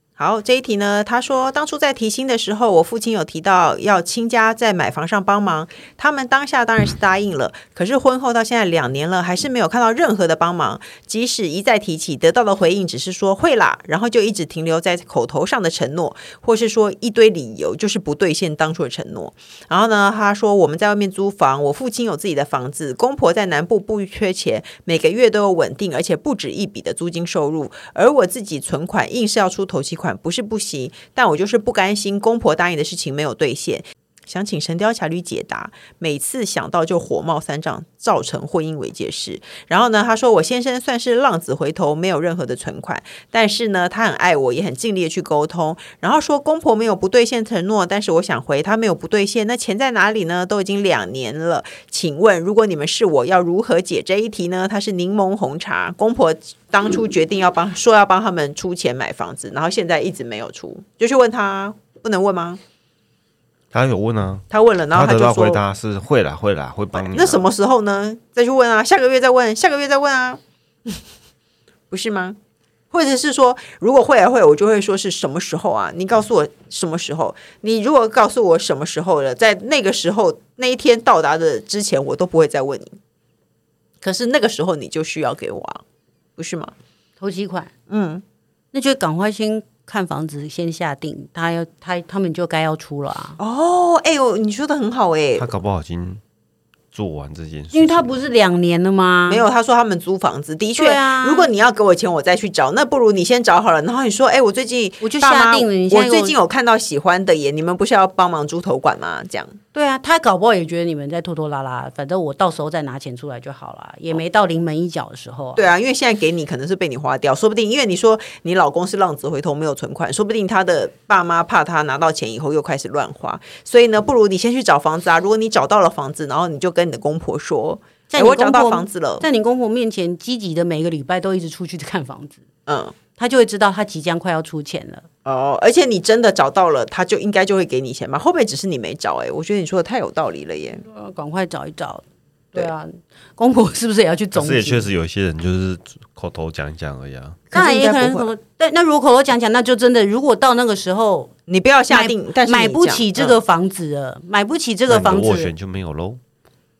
好，这一题呢，他说当初在提亲的时候，我父亲有提到要亲家在买房上帮忙，他们当下当然是答应了，可是婚后到现在两年了，还是没有看到任何的帮忙，即使一再提起，得到的回应只是说会啦，然后就一直停留在口头上的承诺，或是说一堆理由，就是不兑现当初的承诺。然后呢，他说我们在外面租房，我父亲有自己的房子，公婆在南部不缺钱，每个月都有稳定而且不止一笔的租金收入，而我自己存款硬是要出头期款，不是不行，但我就是不甘心公婆答应的事情没有兑现。想请《神雕侠侣》解答，每次想到就火冒三丈，造成婚姻违戒事。然后呢，他说我先生算是浪子回头，没有任何的存款，但是呢，他很爱我，也很尽力的去沟通。然后说公婆没有不兑现承诺，但是我想回他没有不兑现，那钱在哪里呢？都已经两年了，请问如果你们是我，要如何解这一题呢？它是柠檬红茶，公婆当初决定要帮说要帮他们出钱买房子，然后现在一直没有出，就去问他，不能问吗？他有问啊，他问了，然后他他得就到说回答是会啦，会啦，会帮你啊。那什么时候呢？再去问啊，下个月再问，下个月再问啊， 不是吗？或者是说，如果会啊会，我就会说是什么时候啊？你告诉我什么时候？你如果告诉我什么时候了，在那个时候那一天到达的之前，我都不会再问你。可是那个时候你就需要给我啊，不是吗？头期款，嗯，那就赶快先看房子，先下定，他要他他们就该要出了啊，哦，哎呦，你说的很好哎、他搞不好已经做完这件事情了，因为他不是两年了吗？没有，他说他们租房子的确，对啊如果你要给我钱，我再去找，那不如你先找好了。然后你说，哎、我最近我就爸妈下定了你现我在给最我近有看到喜欢的耶，你们不是要帮忙猪头馆吗？这样对啊，他搞不好也觉得你们在拖拖拉拉，反正我到时候再拿钱出来就好了，也没到临门一脚的时候啊。对啊，因为现在给你可能是被你花掉，说不定因为你说你老公是浪子回头没有存款，说不定他的爸妈怕他拿到钱以后又开始乱花，所以呢，不如你先去找房子啊。如果你找到了房子，然后你就跟你的公婆说，在哎、你我公婆找到房子了，在你公婆面前积极的每个礼拜都一直出去看房子，嗯。他就会知道他即将快要出钱了。哦，而且你真的找到了，他就应该就会给你钱嘛。后面只是你没找哎、我觉得你说的太有道理了耶。赶快找一找。对啊，公婆是不是也要去可总是也结确？实有些人就是口头讲一讲而已啊。当然也可能可是应该什不么，对，那如果我讲讲，那就真的，如果到那个时候你不要下买定，但是买你不讲起这嗯个房子了，买不起这那个你的房斡旋子，就没有喽。